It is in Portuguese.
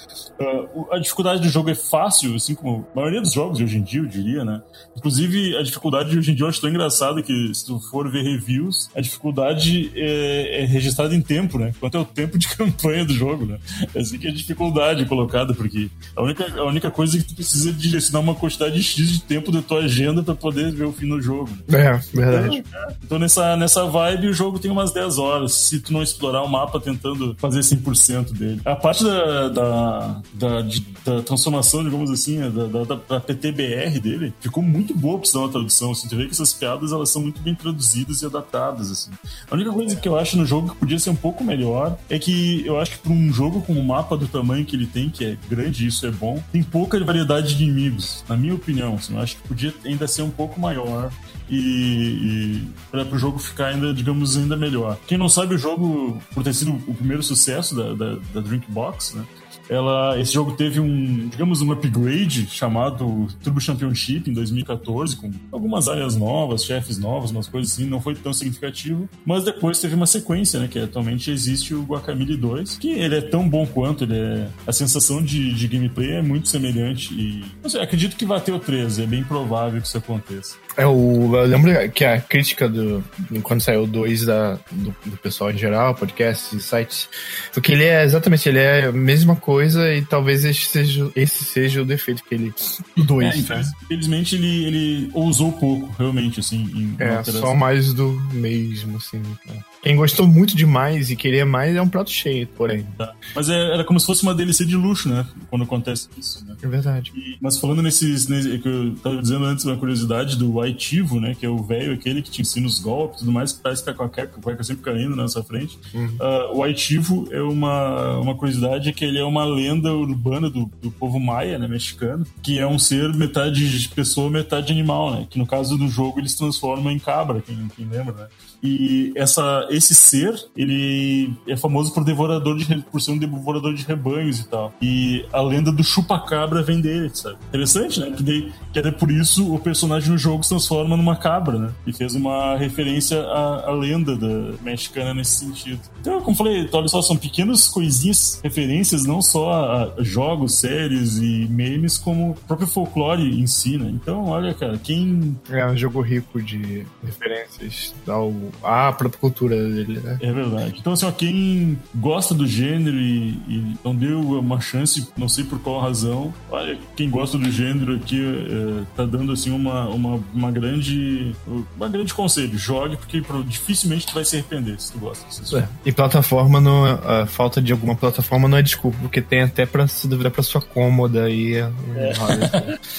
Uh, a dificuldade do jogo é fácil, assim como a maioria dos jogos de hoje em dia, eu diria, né? Inclusive, a dificuldade de hoje em dia eu acho tão engraçado que se tu for ver reviews, a dificuldade é, é registrada em tempo, né? Quanto é o tempo de campanha do jogo, né? É assim que é a dificuldade colocada, porque a única, a única coisa é que tu precisa direcionar uma quantidade X de tempo da tua agenda para poder ver o fim do jogo. Né? É, verdade. Então, é. então, nessa, nessa vibe, o jogo tem umas 10 horas, se tu não explorar o mapa tentando fazer 100% dele. A parte da, da, da, de, da transformação, digamos assim, né, da, da, da, PTBR dele, ficou muito boa pra dar uma tradução. Assim, tu vê essas piadas elas são muito bem traduzidas e adaptadas. Assim. A única coisa que eu acho no jogo que podia ser um pouco melhor é que eu acho que para um jogo com um mapa do tamanho que ele tem, que é grande, isso é bom, tem pouca variedade de inimigos, na minha opinião. Assim, eu acho que podia ainda ser um pouco maior e, e para o jogo ficar ainda, digamos, ainda melhor. Quem não sabe, o jogo, por ter sido o primeiro sucesso da, da, da Drinkbox, né? Ela, esse jogo teve um, digamos, um upgrade chamado Turbo Championship em 2014, com algumas áreas novas, chefes novos, umas coisas assim, não foi tão significativo, mas depois teve uma sequência, né, que atualmente existe o Guacamole 2, que ele é tão bom quanto, ele é, a sensação de, de gameplay é muito semelhante e, sei, acredito que vai ter o 3, é bem provável que isso aconteça. É o, eu lembro que a crítica do, quando saiu o 2 da, do, do pessoal em geral, podcasts e sites, porque ele é exatamente, ele é a mesma coisa coisa e talvez esse seja, esse seja o defeito que ele. O 2. É, infelizmente ele, ele ousou pouco, realmente, assim. Em é, só mais do mesmo, assim. É. Quem gostou muito demais e queria mais é um prato cheio, porém. Tá. Mas é, era como se fosse uma DLC de luxo, né? Quando acontece isso, né? É verdade. E, mas falando nesses, nesse, que eu tava dizendo antes, uma curiosidade do Aitivo, né? Que é o velho, aquele que te ensina os golpes e tudo mais, que parece que tá com a cueca sempre caindo na sua frente. Uhum. Uh, o Aitivo é uma, uma curiosidade que ele é uma lenda urbana do, do povo maia, né? Mexicano, que é um ser metade pessoa, metade animal, né? Que no caso do jogo eles transformam em cabra, quem, quem lembra, né? E essa, esse ser, ele é famoso por devorador de por ser um devorador de rebanhos e tal. E a lenda do chupacabra vem dele, sabe? Interessante, né? Que, daí, que até por isso o personagem no jogo se transforma numa cabra, né? E fez uma referência à, à lenda da mexicana nesse sentido. Então, como falei, olha só, são pequenas coisinhas, referências não só a jogos, séries e memes, como o próprio folclore em si, né? Então, olha, cara, quem. É um jogo rico de referências ao, à própria cultura dele, né? É verdade. Então, assim, ó, quem gosta do gênero e, e não deu uma chance, não sei por qual razão, olha, quem gosta do gênero aqui é, tá dando, assim, uma, uma, uma grande uma grande conselho. Jogue, porque dificilmente tu vai se arrepender se tu gosta disso. É. E plataforma, não, a falta de alguma plataforma não é desculpa, porque tem até pra se duvidar pra sua cômoda aí. É.